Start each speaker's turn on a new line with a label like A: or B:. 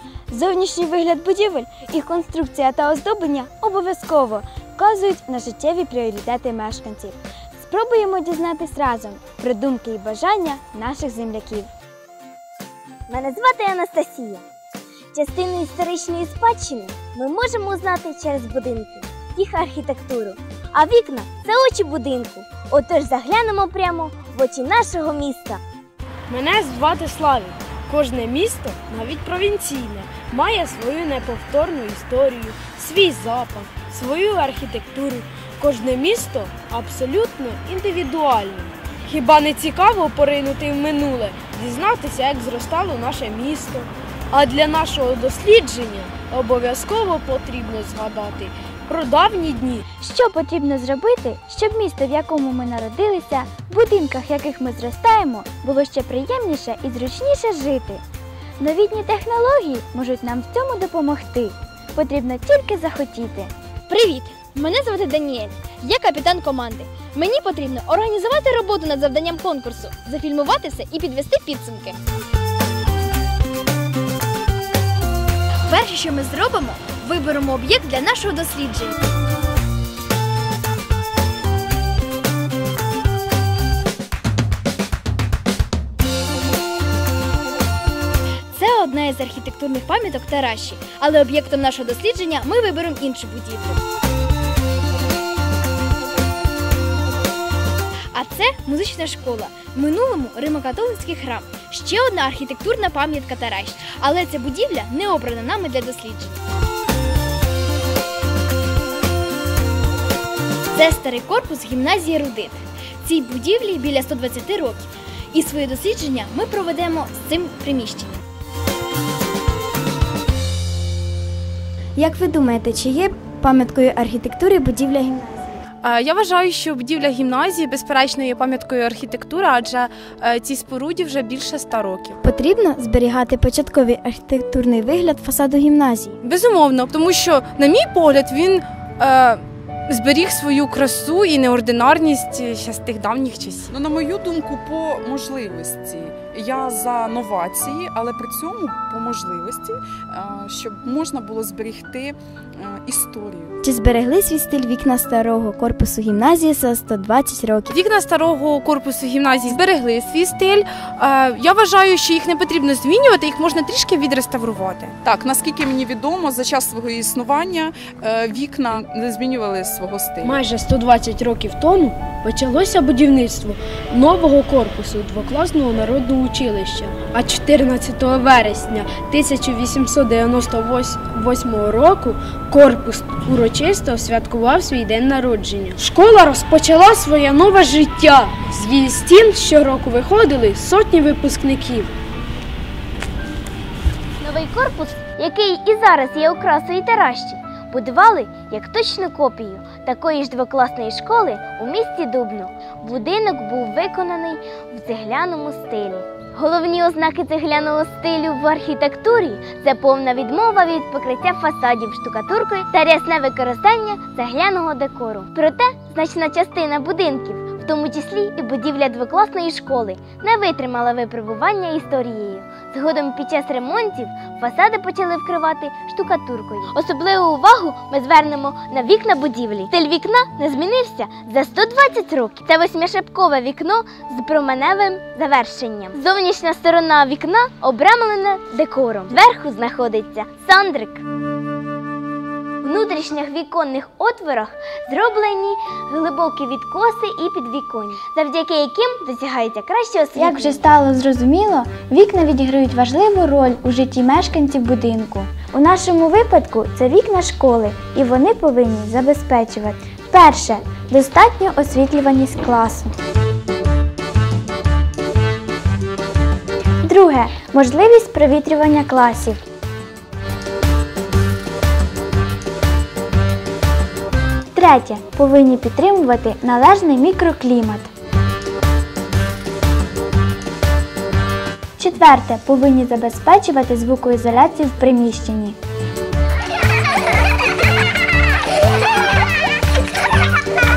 A: Зовнішній вигляд будівель, їх конструкція та оздоблення обов'язково вказують на життєві пріоритети мешканців. Спробуємо дізнатись разом про думки і бажання наших земляків.
B: Мене звати Анастасія. Частину історичної спадщини ми можемо узнати через будинки, їх архітектуру. А вікна це очі будинку. Отож заглянемо прямо в очі нашого міста.
C: Мене звати Славік. Кожне місто, навіть провінційне, має свою неповторну історію, свій запах, свою архітектуру. Кожне місто абсолютно індивідуальне. Хіба не цікаво поринути в минуле, дізнатися, як зростало наше місто? А для нашого дослідження обов'язково потрібно згадати про давні дні.
A: Що потрібно зробити, щоб місто, в якому ми народилися, в будинках, в яких ми зростаємо, було ще приємніше і зручніше жити? Новітні технології можуть нам в цьому допомогти. Потрібно тільки захотіти.
D: Привіт! Мене звати Даніель. Я капітан команди. Мені потрібно організувати роботу над завданням конкурсу, зафільмувати все і підвести підсумки. Перше, що ми зробимо, виберемо об'єкт для нашого дослідження. Це одна із архітектурних пам'яток Тараші, але об'єктом нашого дослідження ми виберемо іншу будівлю. А це музична школа. В минулому Римо-католицький храм. Ще одна архітектурна пам'ятка Таращ. Але ця будівля не обрана нами для досліджень. Це старий корпус гімназії Рудит. Цій будівлі біля 120 років. І своє дослідження ми проведемо з цим приміщенням.
A: Як ви думаєте, чи є пам'яткою архітектури будівля гімназії?
E: Е, Я вважаю, що будівля гімназії безперечно є пам'яткою архітектури, адже е, цій споруді вже більше ста років.
A: Потрібно зберігати початковий архітектурний вигляд фасаду гімназії.
E: Безумовно, тому що, на мій погляд, він е, зберіг свою красу і неординарність ще з тих давніх часів.
F: Ну, на мою думку, по можливості. Я за новації, але при цьому по можливості, е, щоб можна було зберегти е, історію.
A: Чи зберегли свій стиль вікна старого корпусу гімназії за 120 років?
E: Вікна старого корпусу гімназії зберегли свій стиль. Е, я вважаю, що їх не потрібно змінювати, їх можна трішки відреставрувати.
F: Так, наскільки мені відомо, за час свого існування вікна не змінювали свого стилю.
C: Майже 120 років тому почалося будівництво нового корпусу двокласного народного училища. А 14 вересня 1898 року корпус урочисто святкував свій день народження. Школа розпочала своє нове життя. З її стін щороку виходили сотні випускників.
B: Новий корпус, який і зараз є окрасою Таращі, будували як точну копію такої ж двокласної школи у місті Дубно. Будинок був виконаний в цегляному стилі. Головні ознаки цегляного стилю в архітектурі це повна відмова від покриття фасадів штукатуркою та рясне використання цегляного декору. Проте значна частина будинків, в тому числі і будівля двокласної школи, не витримала випробування історією. Згодом під час ремонтів фасади почали вкривати штукатуркою. Особливу увагу ми звернемо на вікна будівлі. Стиль вікна не змінився за 120 років. Це восьмишепкове вікно з променевим завершенням. Зовнішня сторона вікна обрамлена декором. Зверху знаходиться сандрик. Внутрішніх віконних отворах зроблені глибокі відкоси і підвіконня, завдяки яким досягається краще освітлення.
A: Як вже стало зрозуміло, вікна відіграють важливу роль у житті мешканців будинку. У нашому випадку це вікна школи, і вони повинні забезпечувати перше достатню освітлюваність класу. Друге можливість провітрювання класів. Третє повинні підтримувати належний мікроклімат. Четверте повинні забезпечувати звукоізоляцію в приміщенні.